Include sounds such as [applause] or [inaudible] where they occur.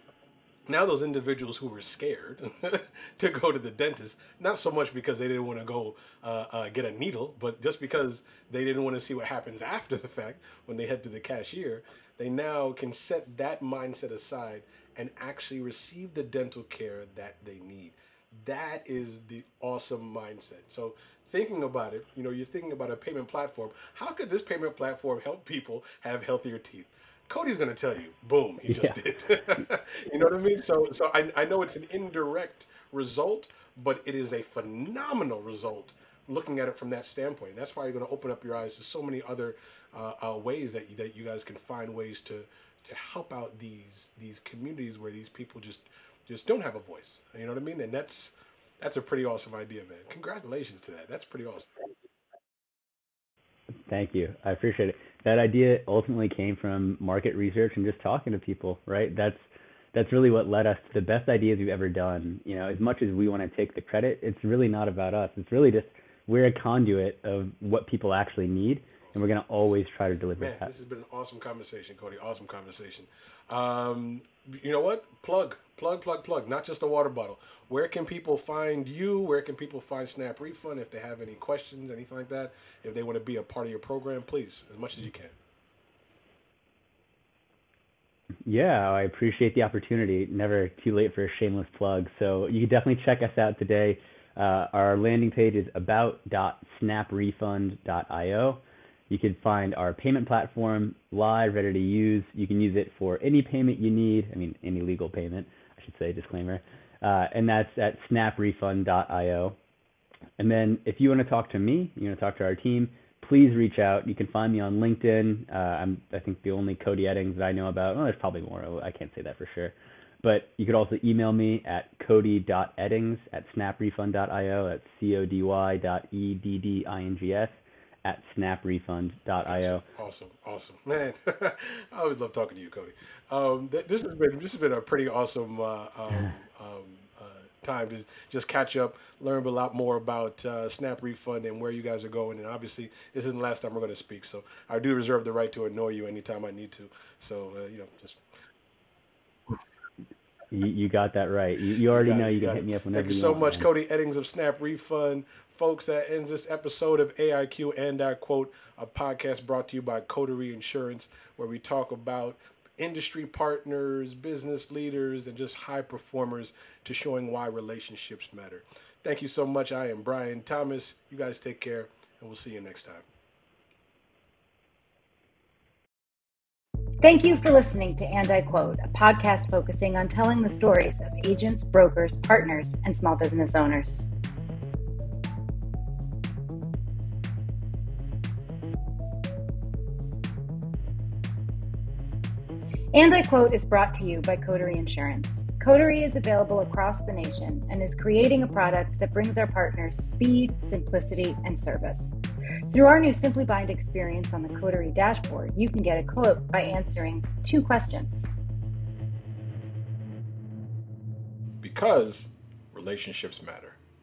now those individuals who were scared [laughs] to go to the dentist not so much because they didn't want to go uh, uh, get a needle but just because they didn't want to see what happens after the fact when they head to the cashier they now can set that mindset aside and actually receive the dental care that they need that is the awesome mindset so thinking about it you know you're thinking about a payment platform how could this payment platform help people have healthier teeth Cody's gonna tell you, boom, he just Yeah. did. [laughs] you know what I mean? So, so I, I know it's an indirect result, but it is a phenomenal result looking at it from that standpoint. That's why you're gonna open up your eyes to so many other uh, uh, ways that you, that you guys can find ways to to help out these these communities where these people just just don't have a voice. You know what I mean? And that's that's a pretty awesome idea, man. Congratulations to that. That's pretty awesome. Thank you. I appreciate it. That idea ultimately came from market research and just talking to people, right? That's that's really what led us to the best ideas we've ever done. You know, as much as we want to take the credit, it's really not about us. It's really just we're a conduit of what people actually need, and we're going to always try to deliver Man, that. this has been an awesome conversation, Cody. Awesome conversation. Um, you know what? Plug, plug, plug, plug. Not just a water bottle. Where can people find you? Where can people find Snap Refund if they have any questions, anything like that? If they want to be a part of your program, please, as much as you can. Yeah, I appreciate the opportunity. Never too late for a shameless plug. So you can definitely check us out today. Uh, our landing page is about.snaprefund.io. You can find our payment platform live, ready to use. You can use it for any payment you need. I mean, any legal payment, I should say, disclaimer. Uh, and that's at snaprefund.io. And then if you want to talk to me, you want to talk to our team, please reach out. You can find me on LinkedIn. Uh, I'm, I think, the only Cody Eddings that I know about. Well, there's probably more. I can't say that for sure. But you could also email me at cody.eddings at snaprefund.io. That's C-O-D-Y dot E-D-D-I-N-G-S at snaprefund.io. Awesome, awesome, man. [laughs] I always love talking to you, Cody. Um, th- this has been this has been a pretty awesome uh, um, um, uh, time to just catch up, learn a lot more about uh, Snap Refund and where you guys are going. And obviously, this isn't the last time we're going to speak, so I do reserve the right to annoy you anytime I need to. So uh, you know, just You, you got that right. You, you already got know you can hit it. me up whenever Thank you you so want, much, man. Cody Eddings of Snap Refund. Folks, that ends this episode of AIQ and I quote, a podcast brought to you by Coterie Insurance, where we talk about industry partners, business leaders, and just high performers to showing why relationships matter. Thank you so much. I am Brian Thomas. You guys take care, and we'll see you next time. Thank you for listening to And I Quote, a podcast focusing on telling the stories of agents, brokers, partners, and small business owners. And I Quote is brought to you by Coterie Insurance. Coterie is available across the nation and is creating a product that brings our partners speed, simplicity, and service. Through our new Simply Bind experience on the Coterie dashboard, you can get a quote by answering two questions. Because relationships matter.